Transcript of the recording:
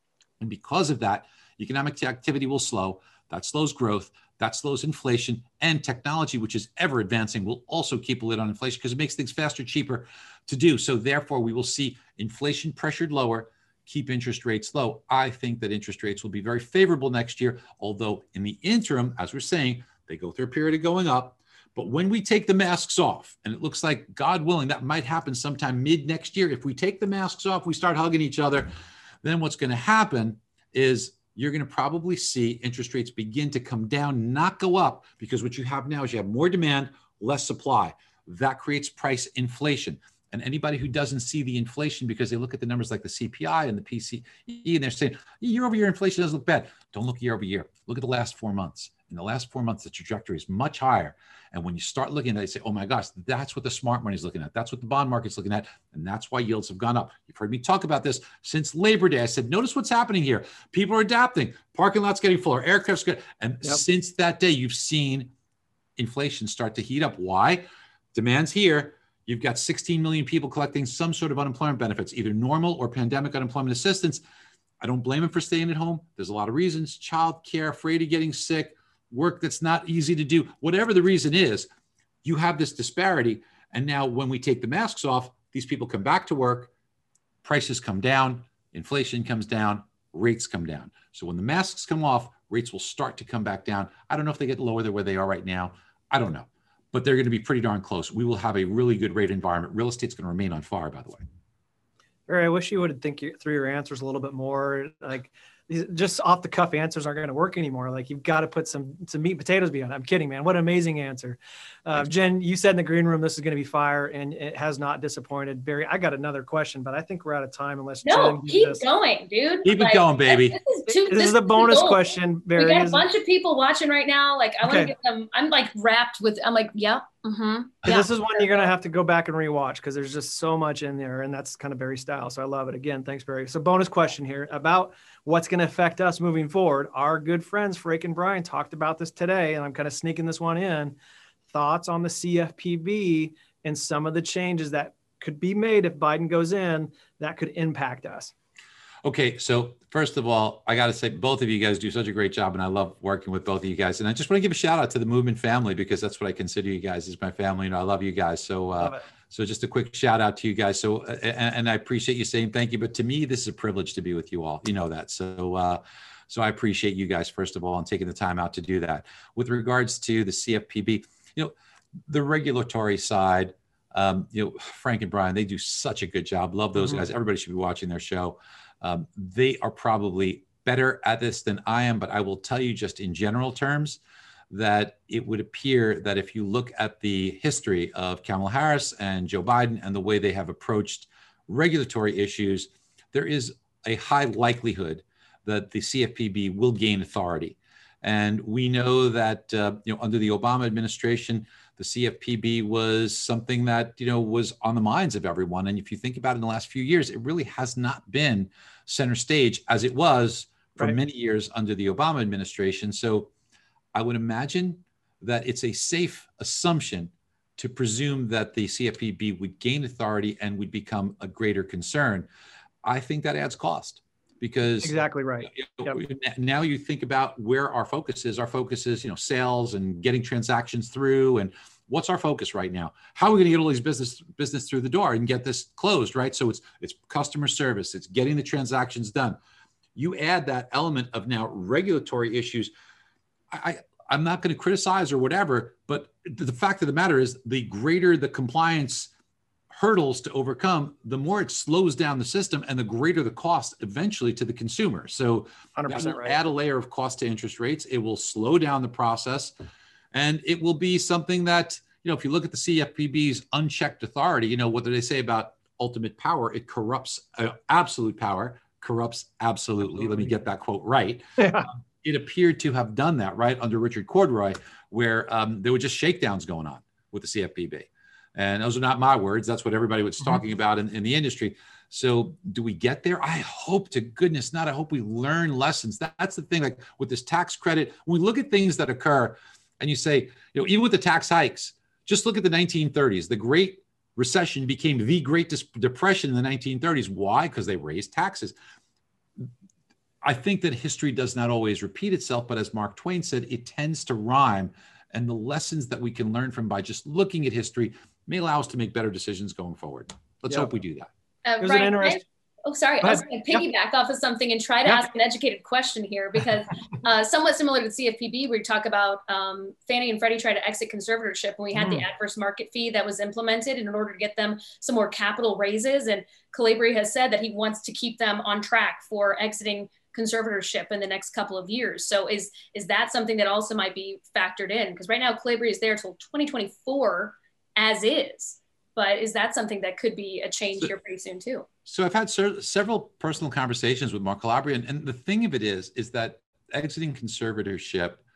And because of that, economic activity will slow. That slows growth. That slows inflation. And technology, which is ever advancing, will also keep a lid on inflation because it makes things faster, cheaper to do. So, therefore, we will see inflation pressured lower, keep interest rates low. I think that interest rates will be very favorable next year, although in the interim, as we're saying, they go through a period of going up. But when we take the masks off, and it looks like, God willing, that might happen sometime mid next year. If we take the masks off, we start hugging each other, then what's going to happen is you're going to probably see interest rates begin to come down, not go up, because what you have now is you have more demand, less supply. That creates price inflation. And anybody who doesn't see the inflation because they look at the numbers like the CPI and the PCE and they're saying year over year inflation doesn't look bad. Don't look year over year. Look at the last four months. In the last four months, the trajectory is much higher. And when you start looking at it, you say, oh my gosh, that's what the smart money is looking at. That's what the bond market's looking at. And that's why yields have gone up. You've heard me talk about this since Labor Day. I said, notice what's happening here. People are adapting. Parking lots getting fuller, aircraft's good. And yep. since that day, you've seen inflation start to heat up. Why? Demand's here. You've got 16 million people collecting some sort of unemployment benefits, either normal or pandemic unemployment assistance. I don't blame them for staying at home. There's a lot of reasons child care, afraid of getting sick, work that's not easy to do, whatever the reason is, you have this disparity. And now, when we take the masks off, these people come back to work, prices come down, inflation comes down, rates come down. So, when the masks come off, rates will start to come back down. I don't know if they get lower than where they are right now. I don't know, but they're going to be pretty darn close. We will have a really good rate environment. Real estate's going to remain on fire, by the way. Barry, I wish you would think through your answers a little bit more. Like just off the cuff answers aren't going to work anymore. Like you've got to put some some meat and potatoes beyond. I'm kidding, man. What an amazing answer, uh, Jen. You said in the green room this is going to be fire, and it has not disappointed. Barry, I got another question, but I think we're out of time unless no, Jen keep going, dude. Keep like, it going, baby. This is, too, this this is a bonus question. Barry, we got a bunch of people watching right now. Like I want to get them. I'm like wrapped with. I'm like, yep. Mm-hmm. Yeah. This is one you're gonna have to go back and rewatch because there's just so much in there, and that's kind of Barry style. So I love it. Again, thanks, Barry. So bonus question here about what's going to affect us moving forward. Our good friends Frank and Brian talked about this today, and I'm kind of sneaking this one in. Thoughts on the CFPB and some of the changes that could be made if Biden goes in that could impact us. Okay, so first of all, I got to say both of you guys do such a great job, and I love working with both of you guys. And I just want to give a shout out to the Movement family because that's what I consider you guys as my family. You know, I love you guys. So, uh, so just a quick shout out to you guys. So, uh, and, and, I appreciate you saying thank you. But to me, this is a privilege to be with you all. You know that. So, uh, so I appreciate you guys first of all and taking the time out to do that. With regards to the CFPB, you know, the regulatory side. Um, you know, Frank and Brian, they do such a good job. Love those mm-hmm. guys. Everybody should be watching their show. Um, they are probably better at this than I am, but I will tell you just in general terms that it would appear that if you look at the history of Kamala Harris and Joe Biden and the way they have approached regulatory issues, there is a high likelihood that the CFPB will gain authority. And we know that uh, you know under the Obama administration, the CFPB was something that you know was on the minds of everyone. And if you think about it in the last few years, it really has not been center stage as it was for right. many years under the Obama administration. So I would imagine that it's a safe assumption to presume that the CFPB would gain authority and would become a greater concern. I think that adds cost because exactly right. You know, yep. Now you think about where our focus is. Our focus is, you know, sales and getting transactions through. And what's our focus right now? How are we going to get all these business business through the door and get this closed? Right. So it's it's customer service. It's getting the transactions done. You add that element of now regulatory issues. I, I'm not going to criticize or whatever, but the fact of the matter is, the greater the compliance hurdles to overcome, the more it slows down the system and the greater the cost eventually to the consumer. So 100% right. add a layer of cost to interest rates. It will slow down the process and it will be something that, you know, if you look at the CFPB's unchecked authority, you know, what do they say about ultimate power? It corrupts uh, absolute power, corrupts absolutely. absolutely. Let me get that quote right. Yeah. Um, it appeared to have done that right under Richard Cordray, where um, there were just shakedowns going on with the CFPB. And those are not my words. That's what everybody was mm-hmm. talking mm-hmm. about in, in the industry. So do we get there? I hope to goodness not. I hope we learn lessons. That, that's the thing. Like with this tax credit, when we look at things that occur and you say, you know, even with the tax hikes, just look at the 1930s. The Great Recession became the Great Depression in the 1930s. Why? Because they raised taxes. I think that history does not always repeat itself, but as Mark Twain said, it tends to rhyme. And the lessons that we can learn from by just looking at history may allow us to make better decisions going forward. Let's hope we do that. Uh, right. Interesting- Oh, sorry. I was going to piggyback yep. off of something and try to yep. ask an educated question here because uh, somewhat similar to the CFPB, we talk about um, Fannie and Freddie try to exit conservatorship when we had mm. the adverse market fee that was implemented in order to get them some more capital raises. And Calabria has said that he wants to keep them on track for exiting conservatorship in the next couple of years. So is is that something that also might be factored in? Because right now Calabria is there till 2024 as is. But is that something that could be a change so, here pretty soon too? So I've had ser- several personal conversations with Mark Calabria, and, and the thing of it is, is that exiting conservatorship